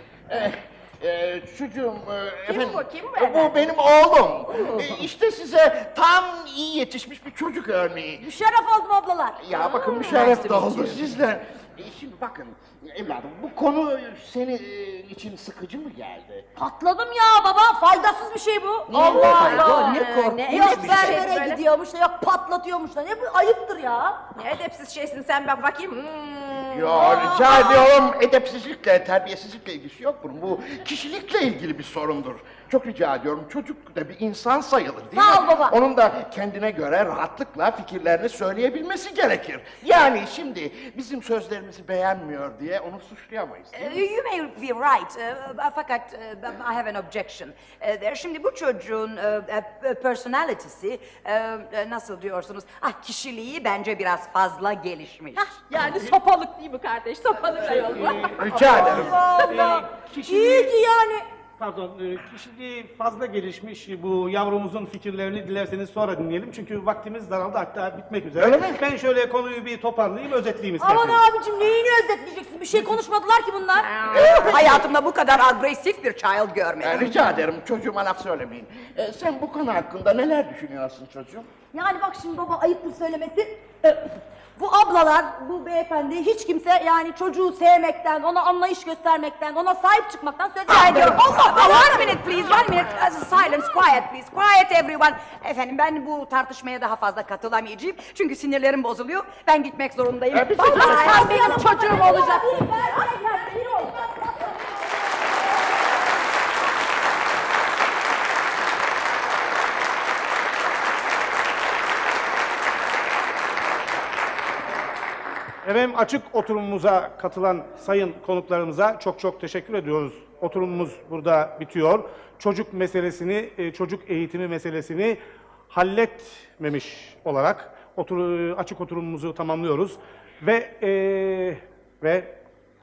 Ee, çocuğum, e, efendim, bu, kim bu efendim? bu benim oğlum. E, işte size tam iyi yetişmiş bir çocuk örneği. Müşerref oldum ablalar. Ya bakın müşerref de oldu sizler. E, şimdi bakın evladım bu konu senin e, için sıkıcı mı geldi? Patladım ya baba faydasız bir şey bu. Allah my God, Allah. ne korkunç ne Yok bir berbere şey böyle. gidiyormuş da yok patlatıyormuş da ne bu ayıptır ya. Ne edepsiz şeysin sen bak bakayım. Hmm. Ya rica ediyorum edepsizlikle, terbiyesizlikle ilgisi yok bunun. Bu kişilikle ilgili bir sorundur. Çok rica ediyorum çocuk da bir insan sayılır değil Sağ mi? ol baba. Onun da kendine göre rahatlıkla fikirlerini söyleyebilmesi gerekir. Yani şimdi bizim sözlerimizi beğenmiyor diye onu suçlayamayız. değil mi? Uh, You may be right, uh, fakat uh, I have an objection. Uh. Şimdi bu çocuğun uh, personality'si, uh, uh, nasıl diyorsunuz, ah kişiliği bence biraz fazla gelişmiş. Yani sopalık değil mi kardeş? Sopalık da yok mu? Rica ederim. Allah. Ee, kişiliği- İyi ki yani. Pardon, e, kişiliği fazla gelişmiş bu yavrumuzun fikirlerini dilerseniz sonra dinleyelim. Çünkü vaktimiz daraldı hatta bitmek üzere. Öyle mi? Ben şöyle konuyu bir toparlayayım, özetleyeyim Aman isterseniz. abicim neyini özetleyeceksin? Bir şey konuşmadılar ki bunlar. Hayatımda bu kadar agresif bir child Ee, görmedim. rica ederim çocuğuma laf söylemeyin. Ee, sen bu konu hakkında neler düşünüyorsun çocuğum? Yani bak şimdi baba ayıptır söylemesi. e, Bu ablalar, bu beyefendi hiç kimse yani çocuğu sevmekten, ona anlayış göstermekten, ona sahip çıkmaktan söz Rica ediyorum. etmiyor. Allah, one minute please, one minute. Uh, silence, quiet please, quiet everyone. Efendim ben bu tartışmaya daha fazla katılamayacağım. Çünkü sinirlerim bozuluyor. Ben gitmek zorundayım. Ee, biz- Vallahi sen benim çocuğum olacak. Efendim açık oturumumuza katılan sayın konuklarımıza çok çok teşekkür ediyoruz. Oturumumuz burada bitiyor. Çocuk meselesini, e, çocuk eğitimi meselesini halletmemiş olarak otur, açık oturumumuzu tamamlıyoruz. Ve e, ve